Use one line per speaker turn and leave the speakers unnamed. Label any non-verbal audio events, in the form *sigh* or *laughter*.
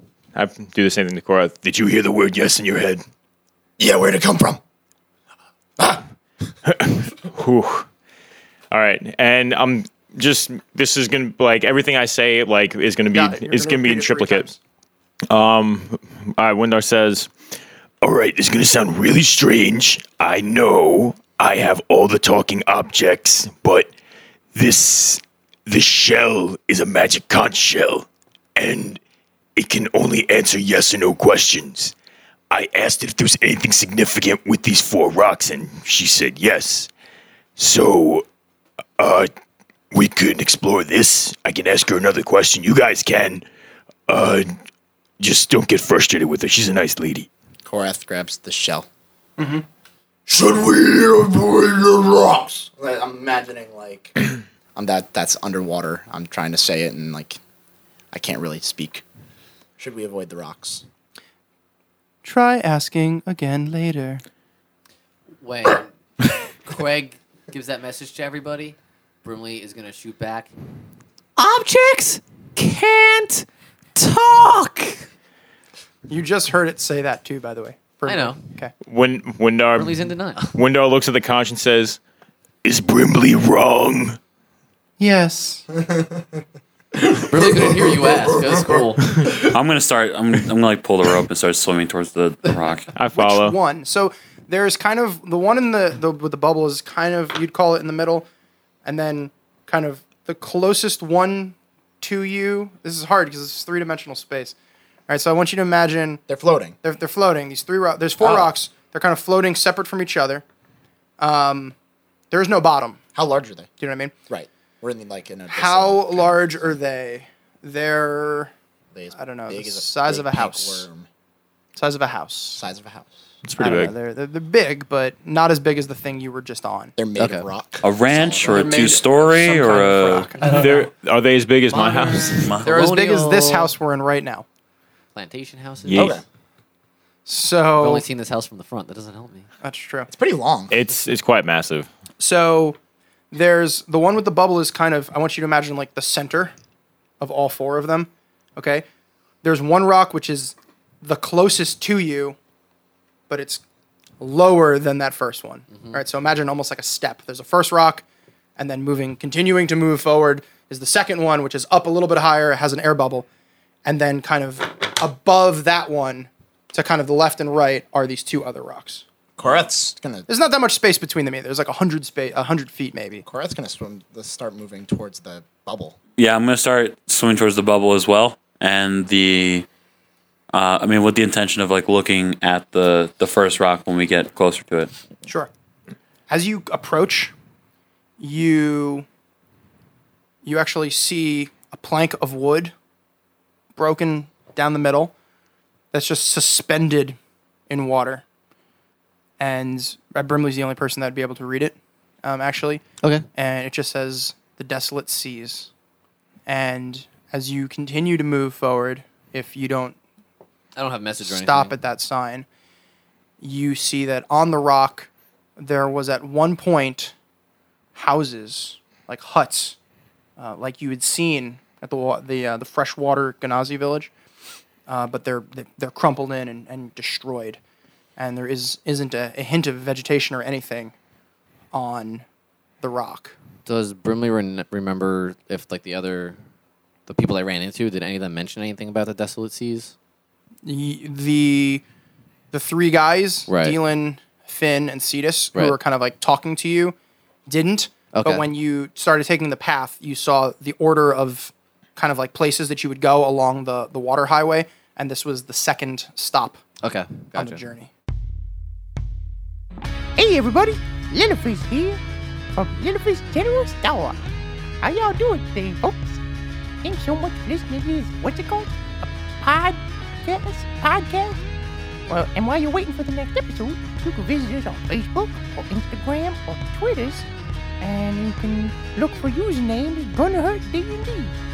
I do the same thing to Cora.
Did you hear the word yes in your head?
Yeah, where'd it come from?
Whew. All right, and I'm just this is gonna like everything I say like is gonna be
Got it. You're
is gonna, be
repeat
in
it three
triplicate. Um,
times.
All right, Windar says,
All right, this is going to sound really strange. I know I have all the talking objects, but this this shell is a magic conch shell and it can only answer yes or no questions. I asked if there was anything significant with these four rocks and she said yes. So uh we could explore this. I can ask her another question. You guys can. Uh just don't get frustrated with her. She's a nice lady.
Korath grabs the shell.
Mm-hmm.
Should we avoid the rocks? Like, I'm imagining
*clears throat*
like I'm that that's underwater. I'm trying to say it and like I can't really speak. Should we avoid the rocks?
Try asking again later.
*laughs* When Craig gives that message to everybody, Brimley is gonna shoot back. Objects can't talk.
You just heard it say that, too, by the way.
I know.
Okay.
"When Windar
Brimley's
Um,
in denial.
Windar looks at the conch and says,
Is Brimley wrong?
*laughs*
Yes.
Brimley couldn't hear you ask. That's cool.
I'm gonna start. I'm, I'm gonna like pull the rope and start swimming towards the, the rock.
"I follow."
one. So there's kind of the one in the, the with the bubble is kind of you'd call it in the middle, and then kind of the closest one to you. This is hard because it's three dimensional space. All right, so I want you to imagine
They're floating.
they're, they're floating. These three rocks. There's four
Oh.
rocks. They're kind of floating separate from each other. Um, there is no bottom.
How large are they?
Do you know what I mean?
Right. We're in like in a
How large are they? They're
they
I don't know,
Big
the
as
size
big
of a
pink
house.
Worm.
size of a house.
Size of a house.
It's
I
pretty
don't
big.
know. They're, they're they're big, but not as big as the thing you were just on.
They're made
Okay.
of rock.
A ranch or
Solid
a
rock.
two story
Some
or
kind of
a.
rock.
They're, are they as big as my
Modern
house?
They're as big as this
colonial
house we're in right now.
Plantation houses.
Yeah.
Okay.
I've
So
only seen this house from the front. That doesn't help me.
that's true.
It's pretty long.
It's it's quite massive.
So there's the one with the bubble is kind of I want you to imagine like the center of all four of them. Okay. There's one rock which is the closest to you, but it's lower than that first one. All right. So imagine almost like a step. There's a first rock, and then moving, continuing to move forward is the second one, which is up a little bit higher, has an air bubble, and then kind of above that one to kind of the left and right are these two other rocks.
Korath's gonna
There's not that much space between them either. There's like a hundred space, a hundred feet maybe.
Korath's gonna swim. Let's start moving towards the bubble.
Yeah, I'm gonna start swimming towards the bubble as well, and the, uh, I mean, with the intention of like looking at the the first rock when we get closer to it.
Sure. As you approach, you you actually see a plank of wood broken down the middle that's just suspended in water. And Brad Brimley's the only person that'd be able to read it, um, actually.
Okay.
And it just says the desolate seas. And as you continue to move forward, if you don't
I don't have message or anything.
stop at that sign, you see that on the rock there was at one point houses like huts, uh, like you had seen at the wa- the uh, the freshwater Ganazi village, uh, but they're they're crumpled in and, and destroyed, and there is isn't a, a hint of vegetation or anything on the rock.
Does Brimley re- remember if like the other, the people I ran into, did any of them mention anything about the desolate seas?
y- the the three guys,
Right.
Dylan, Finn, and Cetus,
Right.
who were kind of like talking to you, didn't.
Okay.
But when you started taking the path, you saw the order of kind of like places that you would go along the the water highway, and this was the second stop
Okay,
on
gotcha.
the journey.
Hey everybody, Littleface here from Littleface General Store. How y'all doing today, folks? Thanks so much for listening to this. What's it called? A podcast? Podcast? Well, and while you're waiting for the next episode, you can visit us on Facebook or Instagram or Twitters, and you can look for usernames Gonna Hurt D&D.